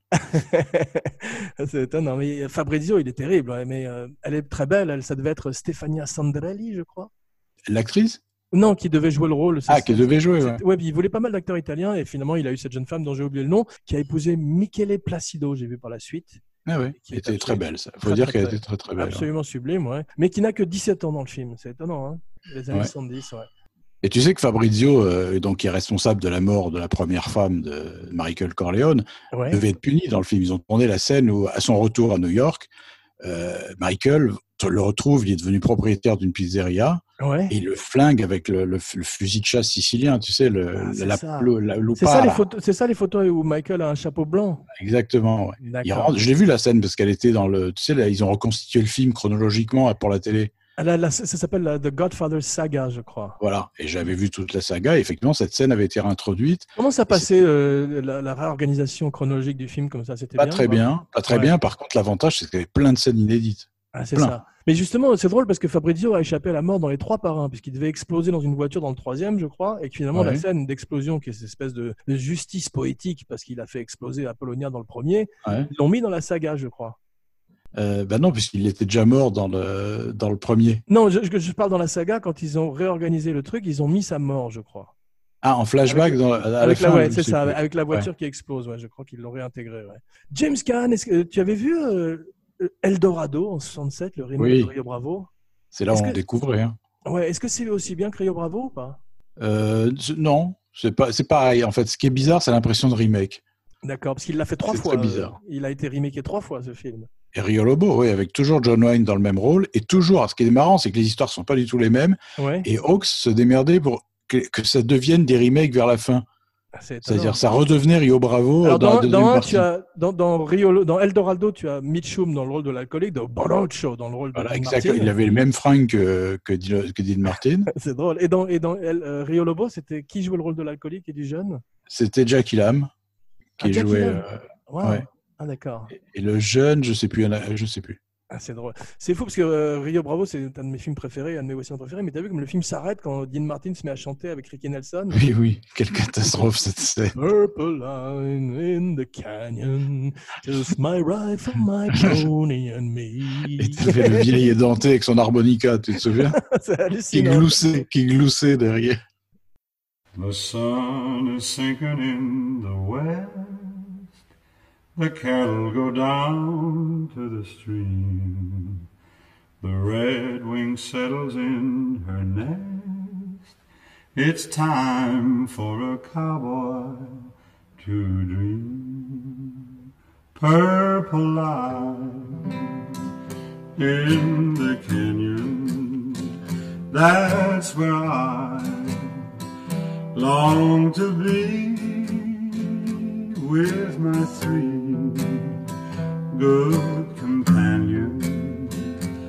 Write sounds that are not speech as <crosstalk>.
<laughs> c'est étonnant. Mais Fabrizio, il est terrible. Mais euh, elle est très belle. Elle, ça devait être Stefania Sandrelli, je crois. L'actrice? Non, qui devait jouer le rôle. Ah, qui devait jouer, ouais. Ouais, il voulait pas mal d'acteurs italiens et finalement il a eu cette jeune femme dont j'ai oublié le nom, qui a épousé Michele Placido, j'ai vu par la suite. Ah ouais, Qui était très belle, ça. Faut très, dire qu'elle était très très belle. hein. Absolument sublime, ouais. Mais qui n'a que 17 ans dans le film. C'est étonnant, hein Les années Ouais. 70, ouais. Et tu sais que Fabrizio, euh, donc, qui est responsable de la mort de la première femme de Michael Corleone, devait être puni dans le film. Ils ont tourné la scène où, à son retour à New York, Michael le retrouve, il est devenu propriétaire d'une pizzeria, ouais. et il le flingue avec le, le- le fusil de chasse sicilien, tu sais, le, Ah, la, ça. la C'est ça, les photos, c'est ça les photos où Michael a un chapeau blanc. Exactement. ouais. Il D'accord. rentre- je l'ai vu la scène parce qu'elle était dans le. Tu sais, là, ils ont reconstitué le film chronologiquement pour la télé. Ah, ça s'appelle The Godfather Saga, je crois. Voilà. Et j'avais vu toute la saga. Et effectivement, cette scène avait été réintroduite. Comment ça passait euh, la, la réorganisation chronologique du film comme ça? C'était Pas bien très bien. Pas très Ouais. bien. Par contre, l'avantage, c'est qu'il y avait plein de scènes inédites. Ah, c'est ça. Mais justement, c'est drôle parce que Fabrizio a échappé à la mort dans les trois parrains, puisqu'il devait exploser dans une voiture dans le troisième, je crois, et que finalement, la scène d'explosion, qui est cette espèce de, de justice poétique, parce qu'il a fait exploser Apollonia dans le premier, Ouais. ils l'ont mis dans la saga, je crois. Euh, bah non, puisqu'il était déjà mort dans le, dans le premier. Non, je, parle dans la saga, quand ils ont réorganisé le truc, ils ont mis sa mort, je crois. Ah, en flashback Avec- dans, à la avec la, fin. ouais, je c'est sais ça, plus. avec la voiture qui explose, ouais, je crois qu'ils l'ont réintégré. James Caan, est-ce que tu avais vu euh, Eldorado en 67, le remake Oui. de Rio Bravo? C'est là où on que- découvrait. hein. Ouais, est-ce que c'est aussi bien que Rio Bravo ou pas? Euh, non, c'est pas, c'est pareil. En fait, ce qui est bizarre, c'est l'impression de remake. D'accord, parce qu'il l'a fait trois C'est fois. très euh, bizarre. il a été remaké trois fois ce film. Et Rio Lobo, oui, avec toujours John Wayne dans le même rôle. Et toujours, ce qui est marrant, c'est que les histoires sont pas du tout les mêmes. Ouais. Et Hawks se démerdait pour que, que ça devienne des remakes vers la fin. Étonnant. C'est-à-dire, ça redevenait Rio Bravo Alors, dans, dans, la deuxième dans partie. tu as, dans, dans, Rio, dans Eldorado, tu as Mitchum dans le rôle de l'alcoolique, dans Borocho dans le rôle de Voilà, exactement. Il avait le même fringue que, que, Dean- que Dean Martin. <laughs> C'est drôle. Et dans, et dans El- euh, Rio Lobo, c'était qui jouait le rôle de l'alcoolique et du jeune? C'était Jackie Lam qui Ah, Jackie jouait. Lam. euh, Wow. Ouais. Ah, d'accord. et le jeune, je sais plus, il y en a- je sais plus. Ah, c'est drôle. C'est fou parce que euh, Rio Bravo, c'est un de mes films préférés, un de mes westerns préférés. Mais t'as vu comme le film s'arrête quand Dean Martin se met à chanter avec Ricky Nelson? Oui, oui, quelle catastrophe cette scène. Purple line in the canyon, just my ride for my <laughs> pony and me. Et t'avais le vieil édenté avec son harmonica, tu te souviens? <laughs> C'est Qui hallucinant. gloussait, qui gloussait derrière. The sun is sinking in the west. The cattle go down to the stream. The redwing settles in her nest. It's time for a cowboy to dream. Purple light in the canyon. That's where I long to be with my three good companions.